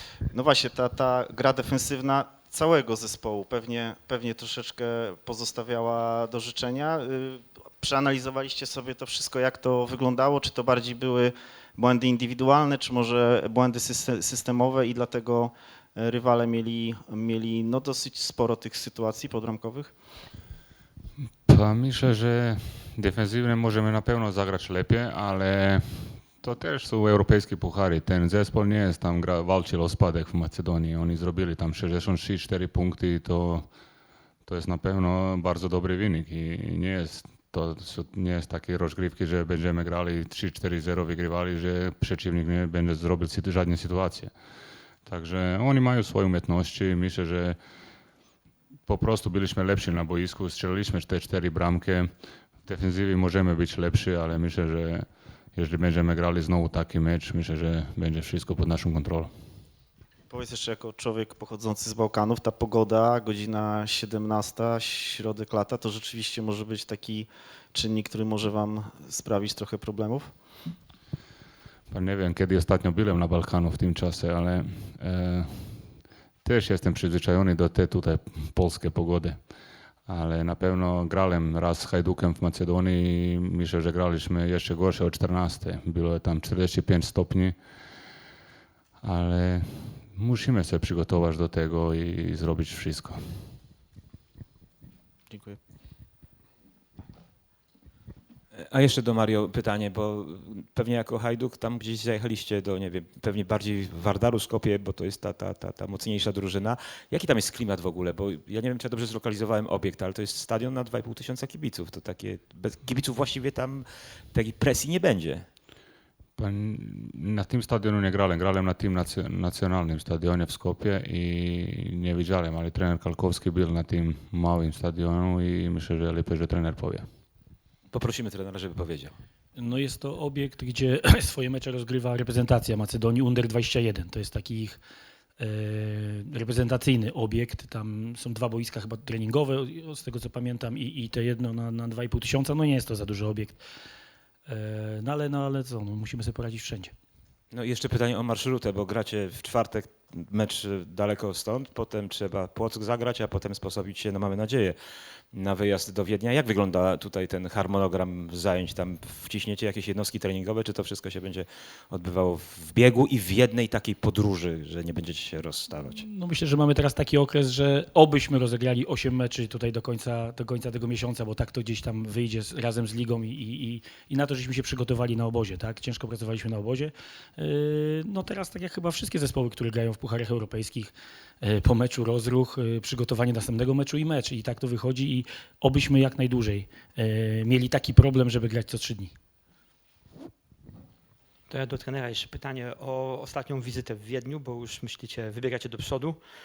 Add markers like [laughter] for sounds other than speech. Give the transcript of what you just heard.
No właśnie, ta, ta gra defensywna całego zespołu pewnie, pewnie troszeczkę pozostawiała do życzenia. Y, Przeanalizowaliście sobie to wszystko, jak to wyglądało? Czy to bardziej były błędy indywidualne, czy może błędy syste- systemowe i dlatego e, rywale mieli, mieli no dosyć sporo tych sytuacji podbramkowych? Pa myślę, że defensywnie możemy na pewno zagrać lepiej, ale to też są europejskie puchary. Ten zespół nie jest tam gra, walczył o spadek w Macedonii. Oni zrobili tam 63-4 punkty i to, to jest na pewno bardzo dobry wynik i nie jest to nie jest takie rozgrywki, że będziemy grali 3-4-0, wygrywali, że przeciwnik nie będzie zrobił żadnej sytuacji. Także oni mają swoje umiejętności. Myślę, że po prostu byliśmy lepsi na boisku, strzeliliśmy te cztery bramki. W defensywie możemy być lepsi, ale myślę, że jeżeli będziemy grali znowu taki mecz, myślę, że będzie wszystko pod naszą kontrolą. Powiedz jeszcze jako człowiek pochodzący z Bałkanów, ta pogoda, godzina 17, środek lata, to rzeczywiście może być taki czynnik, który może wam sprawić trochę problemów? Nie wiem, kiedy ostatnio byłem na Balkanu w tym czasie, ale e, też jestem przyzwyczajony do tej tutaj polskiej pogody. Ale na pewno grałem raz z Hajdukiem w Macedonii i myślę, że graliśmy jeszcze gorsze o 14. Było tam 45 stopni, ale musimy się przygotować do tego i zrobić wszystko. Dziękuję. A jeszcze do Mario pytanie, bo pewnie jako Hajduk tam gdzieś zajechaliście do, nie wiem, pewnie bardziej Wardaru, Skopie, bo to jest ta, ta, ta, ta mocniejsza drużyna. Jaki tam jest klimat w ogóle? Bo ja nie wiem, czy ja dobrze zlokalizowałem obiekt, ale to jest stadion na 2,5 tysiąca kibiców. To takie, bez kibiców właściwie tam takiej presji nie będzie. Pan, na tym stadionie nie grałem, grałem na tym nac- nacjonalnym stadionie w Skopie i nie widziałem, ale trener Kalkowski był na tym małym stadionie i myślę, że lepiej, że trener powie. Poprosimy trenera, żeby powiedział. No jest to obiekt, gdzie [clears throat] swoje mecze rozgrywa reprezentacja Macedonii Under 21. To jest taki ich e, reprezentacyjny obiekt. Tam są dwa boiska chyba treningowe, z tego co pamiętam, i, i te jedno na, na 2,5 tysiąca. No nie jest to za duży obiekt. E, no ale, no ale co, no, musimy sobie poradzić wszędzie. No i jeszcze pytanie o marszrutę, bo gracie w czwartek mecz daleko stąd, potem trzeba Płock zagrać, a potem sposobić się, no mamy nadzieję, na wyjazd do Wiednia. Jak wygląda tutaj ten harmonogram zajęć? Tam wciśniecie jakieś jednostki treningowe, czy to wszystko się będzie odbywało w biegu i w jednej takiej podróży, że nie będziecie się rozstawać? No myślę, że mamy teraz taki okres, że obyśmy rozegrali 8 meczy tutaj do końca, do końca tego miesiąca, bo tak to gdzieś tam wyjdzie z, razem z ligą i, i, i- na to, żeśmy się przygotowali na obozie, tak? Ciężko pracowaliśmy na obozie. Yy, No teraz tak jak chyba wszystkie zespoły, które grają w pucharach europejskich, yy, po meczu rozruch, yy, przygotowanie następnego meczu i mecz i tak to wychodzi i obyśmy jak najdłużej yy, mieli taki problem, żeby grać co trzy dni. To ja do trenera jeszcze pytanie o ostatnią wizytę w Wiedniu, bo już myślicie, wybiegacie do przodu.